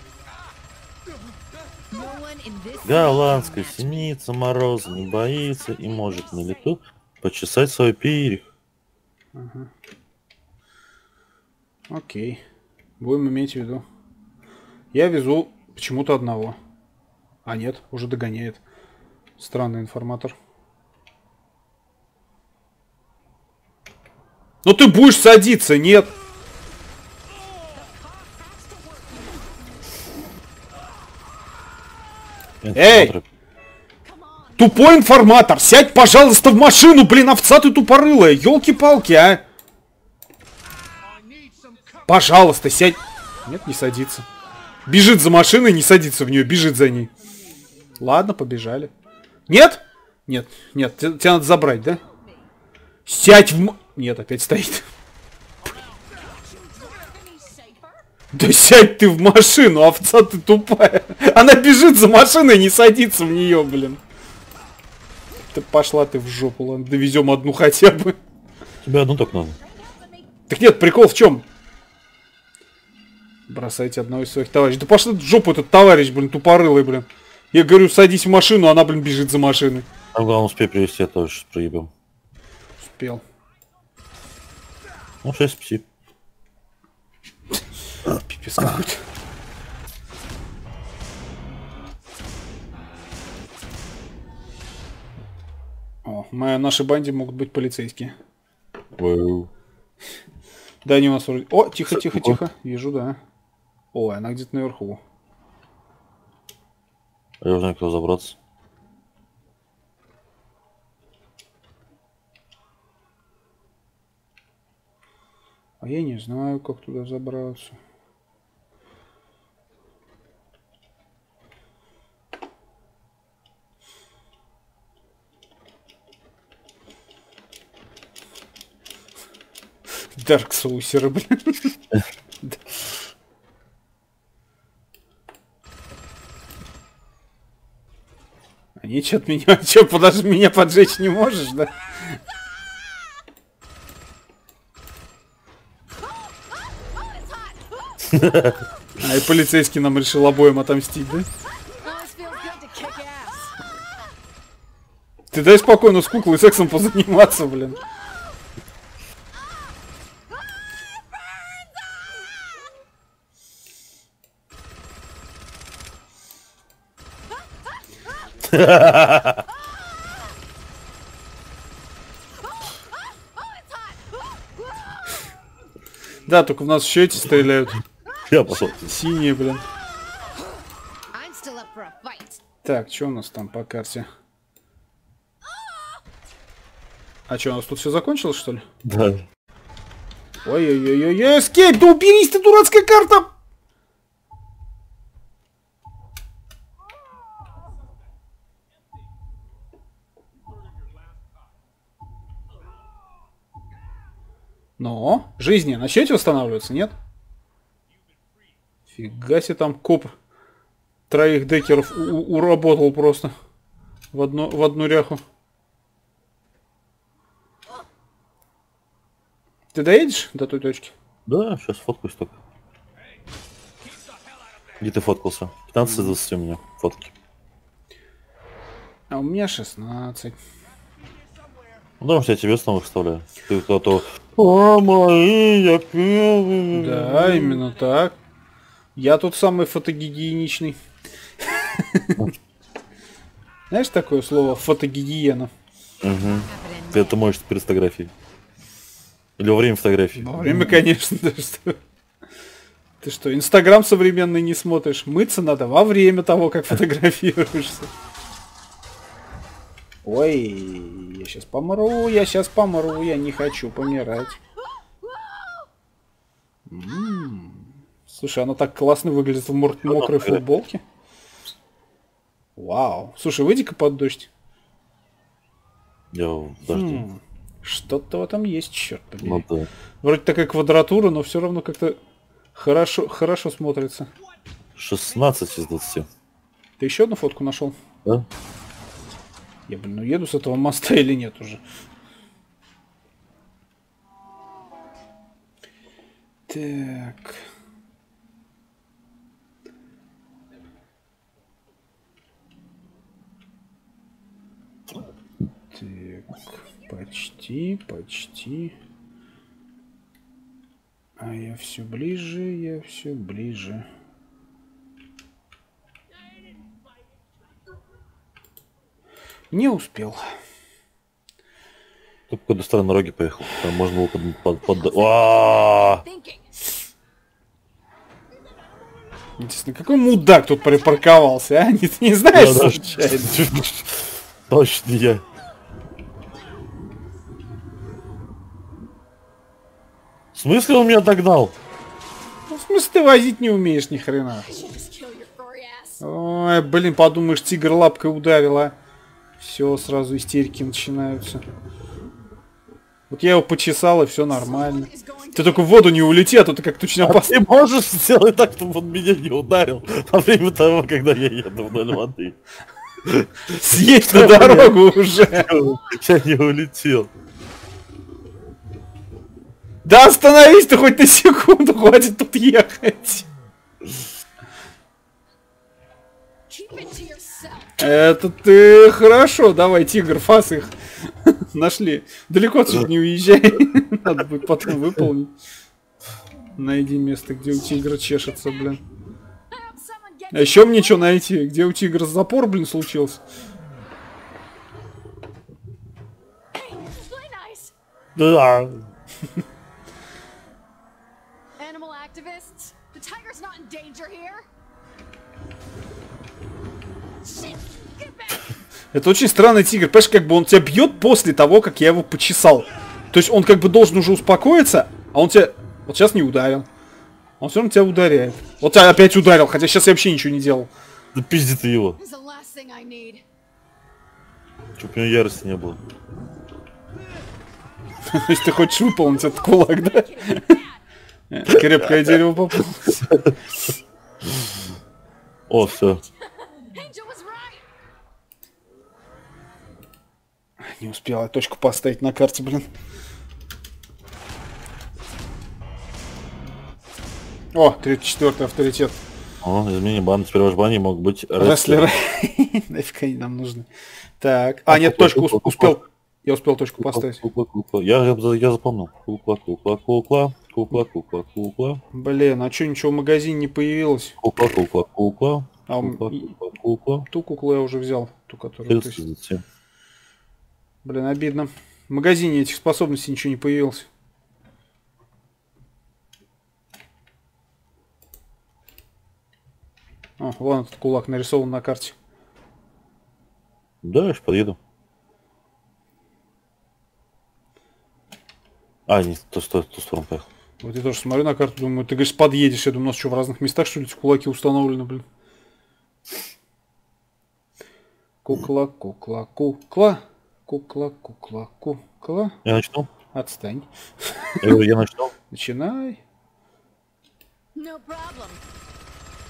Голландская синица мороза не боится и может на лету почесать свой перьев. Окей. Будем иметь в виду. Я везу почему-то одного. А нет, уже догоняет. Странный информатор. Ну ты будешь садиться, нет? Эй! Тупой информатор, сядь, пожалуйста, в машину, блин, овца ты тупорылая, елки-палки, а. Пожалуйста, сядь. Нет, не садится. Бежит за машиной, не садится в нее, бежит за ней. Ладно, побежали. Нет? Нет, нет, те- тебя надо забрать, да? Сядь в... Нет, опять стоит. Да сядь ты в машину, овца ты тупая. Она бежит за машиной, не садится в нее, блин. Ты пошла ты в жопу, ладно, довезем одну хотя бы. Тебе одну так надо. Так нет, прикол в чем? Бросайте одного из своих товарищей. Да пошли в жопу этот товарищ, блин, тупорылый, блин. Я говорю, садись в машину, она, блин, бежит за машиной. Там главное успей привезти, а то сейчас проебем. Успел. Ну, 6 пси. Пипец какой-то. О, мы, наши банде могут быть полицейские. Вау. Да, они у нас вроде... О, тихо, тихо, О. тихо. Вижу, да. О, она где-то наверху. А я уже знаю, куда забраться. А я не знаю, как туда забраться. Дарк Соусеры, блин. Они что от меня... Че, подожди, меня поджечь не можешь, да? А и полицейский нам решил обоим отомстить, да? Ты дай спокойно с куклой сексом позаниматься, блин. Да, только в нас еще эти стреляют. Я пошел. Синие, блин. Так, что у нас там по карте? А что, у нас тут все закончилось, что ли? Да. Ой-ой-ой-ой, эскейп, да уберись ты, дурацкая карта! Но, жизни начнете восстанавливаться, нет? Фига себе там коп троих декеров уработал просто в, одно, в одну ряху. Ты доедешь до той точки? Да, сейчас фоткаюсь только. Где ты фоткался? 15 из 20 у меня фотки. А у меня 16. Ну, потому что я тебе снова вставляю. Ты то то... О, мои, я первый. Да, именно так. Я тут самый фотогигиеничный. Знаешь такое слово фотогигиена? Ты это можешь перед фотографией. Или во время фотографии. Во время, конечно, да что. Ты что, Инстаграм современный не смотришь? Мыться надо во время того, как фотографируешься. Ой, я сейчас помру, я сейчас помру, я не хочу помирать. М. Слушай, она так классно выглядит в мокрой футболке. Вау. Слушай, выйди-ка под дождь. Я в дожде. М, Что-то этом есть, черт побери. Ну да. Вроде такая квадратура, но все равно как-то хорошо, хорошо смотрится. 16 из 20. Ты еще одну фотку нашел? Да? Я, блин, ну еду с этого моста или нет уже? Так. Так, почти, почти. А я все ближе, я все ближе. Не успел. Ты по какой-то стороне дороги поехал. Там можно было под... под, под... Thinking. Интересно, какой мудак тут припарковался, а? Не, ты не знаешь, Да, да. случайно? Точно я. В смысле он меня догнал? Ну, в смысле, ты возить не умеешь ни хрена. Ой, блин, подумаешь, тигр лапкой ударила. Все, сразу истерики начинаются. Вот я его почесал, и все нормально. Ты только в воду не улети, а то ты как-то очень А опасно. ты можешь сделать так, чтобы он меня не ударил во время того, когда я еду вдоль воды? Съесть на дорогу уже. Я не улетел. Да остановись ты хоть на секунду, хватит тут ехать. Это ты хорошо, давай, тигр, фас их. Нашли. Далеко отсюда не уезжай. Надо будет потом выполнить. Найди место, где у тигра чешется, блин. А еще мне что найти? Где у тигра запор, блин, случился? Да. Animal Это очень странный тигр. Понимаешь, как бы он тебя бьет после того, как я его почесал. То есть он как бы должен уже успокоиться, а он тебя вот сейчас не ударил. Он все равно тебя ударяет. Вот тебя опять ударил, хотя сейчас я вообще ничего не делал. Да пизди ты его. Чтоб у него ярости не было. Если ты хочешь выполнить этот кулак, да? Крепкое дерево попалось. О, все. Не успел я точку поставить на карте, блин. О, 34 авторитет. О, измени бан. Теперь ваш бани могут быть Рестлеры. Нафиг они нам нужны. Так. А, нет, точку ус- успел. Я успел точку поставить. Кукла, кукла. Я, я, запомнил. Кукла, кукла, кукла. Кукла, кукла, кукла. Блин, а что, ничего в магазине не появилось? Кукла, кукла, кукла. А, Кукла, кукла, кукла. Ту куклу я уже взял. Ту, которую... 30 ты- из 20. Блин, обидно. В магазине этих способностей ничего не появилось. О, вон этот кулак нарисован на карте. Да, я ж подъеду. А, не, то, то, ту сторону поехал. Вот я тоже смотрю на карту, думаю, ты говоришь, подъедешь. Я думаю, у нас что, в разных местах, что ли, эти кулаки установлены, блин? Кукла, кукла, кукла. Кукла, кукла, кукла. Я начну? Отстань. Я говорю, я начну? Начинай. No problem.